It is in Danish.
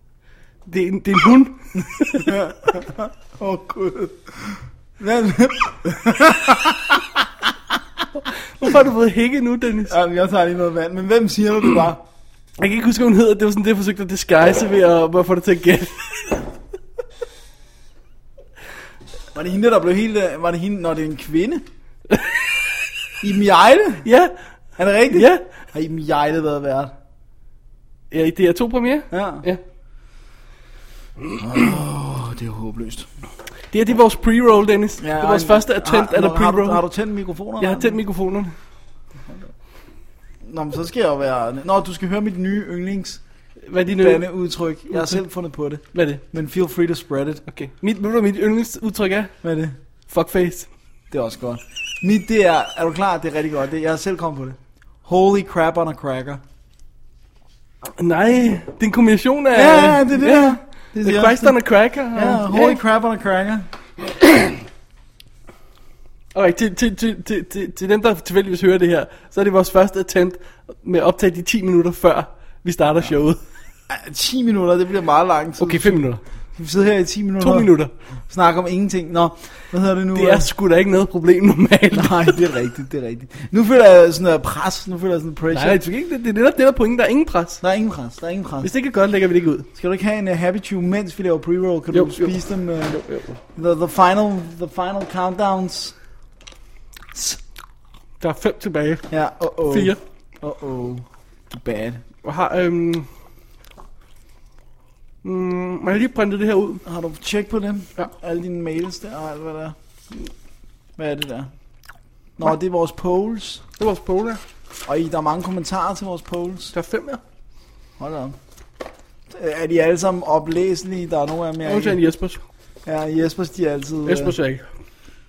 Det er en, det er en hund. Åh, oh, Gud. Hvad- Hvorfor har du fået hække nu, Dennis? Jamen, jeg tager lige noget vand, men hvem siger du, du var? Jeg kan ikke huske, hvad hun hedder. Det var sådan det, jeg forsøgte at disguise ved at, ved at få det til at gætte. Var det hende, der blev helt... øh, Var det hende, når det er en kvinde? Iben Jejle? Ja, Er det rigtigt? ja. Har Iben Jejle været vært? Ja, i DR2 premiere. Ja. Ja. Åh, oh, det er håbløst. Det her, det er vores pre-roll, Dennis. Ja, det er vores første attempt at har, har, du, pre-roll. har du tændt mikrofonerne? Jeg har tændt mikrofonerne. Nå, men så skal jeg jo være... Nå, du skal høre mit nye yndlings Hvad er din yndlings? denne udtryk. Jeg har selv fundet på det. Hvad er det? Men feel free to spread it. Okay. Mit, ved du, hvad mit yndlingsudtryk er? Hvad er det? Fuckface. Det er også godt. Mit det er... Er du klar? Det er rigtig godt. Det, jeg har selv kommet på det. Holy crap on a cracker. Nej, det er en kombination af... Ja, det er det der. Det The siger Christ jeg. on a Cracker. og- Ja, holy crap on a cracker. Okay, til, til, til, til, til, til dem, der tilfældigvis hører det her, så er det vores første attempt med at optage de 10 minutter før vi starter showet. Ej, 10 minutter, det bliver meget lang tid. Okay, 5 minutter. Vi sidder her i 10 minutter. 2 minutter. Snakke om ingenting. Nå, hvad hedder det nu? Det er sgu da ikke noget problem normalt. Nej, det er rigtigt, det er rigtigt. Nu føler jeg sådan noget pres, nu føler jeg sådan pressure. Nej, det er ikke- det, det er netop det, der er pointen. Der er ingen pres. Der er ingen pres, der er ingen pres. Hvis det ikke er godt, lægger vi det ikke ud. Skal du ikke have en uh, Happy Chew, mens vi laver pre-roll? Kan Jo, du jo. spise dem? Uh, the, the, final, the final countdowns. Der er 5 tilbage. Ja, oh oh. 4. Oh oh. Bad. Og har, øhm... Mm, må jeg lige printe det her ud? Har du tjek på dem? Ja. Alle dine mails der og alt hvad der er. Hvad er det der? Nå, det er vores polls. Det er vores polar. Og I, der er mange kommentarer til vores polls. Der er 5 her. Hold da op. Øh, Er de alle sammen oplæselige? Der er nogle af dem, jeg Undtagen ikke... Jespers. Ja, Jespers, de er altid... øh, Jespers er ikke.